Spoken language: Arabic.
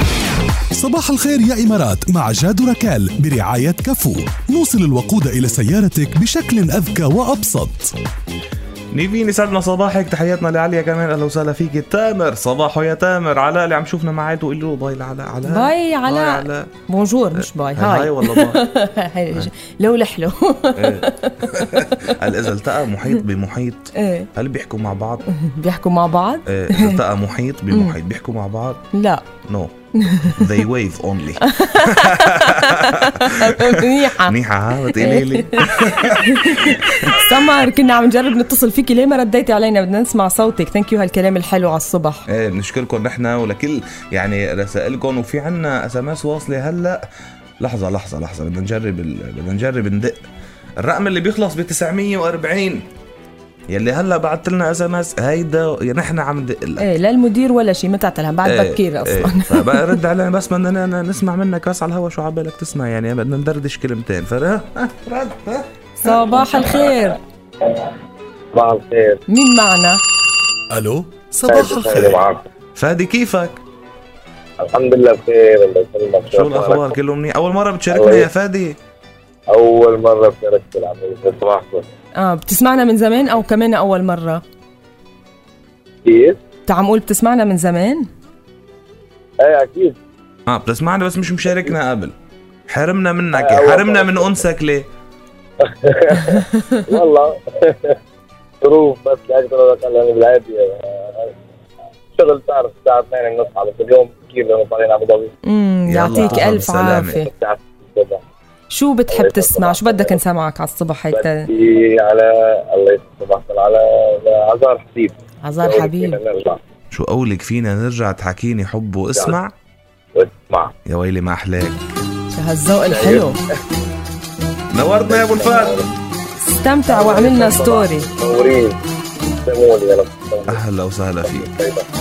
صباح الخير يا إمارات مع جاد وركال برعاية كفو نوصل الوقود إلى سيارتك بشكل أذكى وأبسط نيفين يسعدنا صباحك تحياتنا لعليا كمان اهلا وسهلا فيك تامر صباحو يا تامر علاء اللي عم شوفنا معاه تقول له باي لعلاء علاء باي باي علاء. علاء بونجور مش باي هاي, هاي هاي والله باي أه. هاي. لو لحلو إيه. قال اذا التقى محيط بمحيط إيه. هل بيحكوا مع بعض؟ بيحكوا مع بعض إيه، اذا التقى محيط بمحيط بيحكوا مع بعض؟ لا نو they wave only منيحة منيحة ها بتقولي لي سمر كنا عم نجرب نتصل فيكي ليه ما رديتي علينا بدنا نسمع صوتك ثانك يو هالكلام الحلو على الصبح إيه، بنشكركم نحن ولكل يعني رسائلكم وفي عنا اس ام اس واصله هلا لحظة لحظة لحظة بدنا نجرب ال... بدنا نجرب ندق الرقم اللي بيخلص ب 940 يلي هلا بعت لنا اس ام اس هيدا يا نحن عم ندق لك ايه لا المدير ولا شيء ما تعتلها بعد إيه، بكير إيه. اصلا فبقى رد علينا بس بدنا ن- ن- نسمع منك بس على الهوا شو عبالك تسمع يعني بدنا ندردش كلمتين فرد رد ها. صباح الخير صباح الخير مين معنا؟ ألو صباح شو الخير معك؟ فادي كيفك؟ الحمد لله بخير الله يسلمك شو الاخبار كله منيح؟ اول مرة بتشاركنا يا فادي؟ اول مره بشارك بالعمل صباحكم اه بتسمعنا من زمان او كمان اول مرة؟ كيف؟ تعم قول بتسمعنا من زمان؟ ايه اكيد اه بتسمعنا بس مش مشاركنا قبل حرمنا منك يا أول حرمنا مرة. من انسك ليه؟ والله ظروف بس لا اقدر اقول انا بالعادي آه، شغل تعرف الساعه 2 النص على كل يوم كثير لانه طالعين ابو ظبي امم يلا، يعطيك أهلا الف وسهلا. عافية الساعه 6 الصبح شو بتحب تسمع؟ شو بدك نسمعك على الصبح هيك بدي على الله يسلمك على على عزار حبيب عزار حبيب نرجع شو قولك فينا نرجع تحكيني حب واسمع؟ واسمع يا ويلي ما احلاك شو هالذوق الحلو نورتنا يا ابو الفات استمتع وعملنا ستوري نورين سموني يا رب أه. سموني. اهلا وسهلا فيك طيب.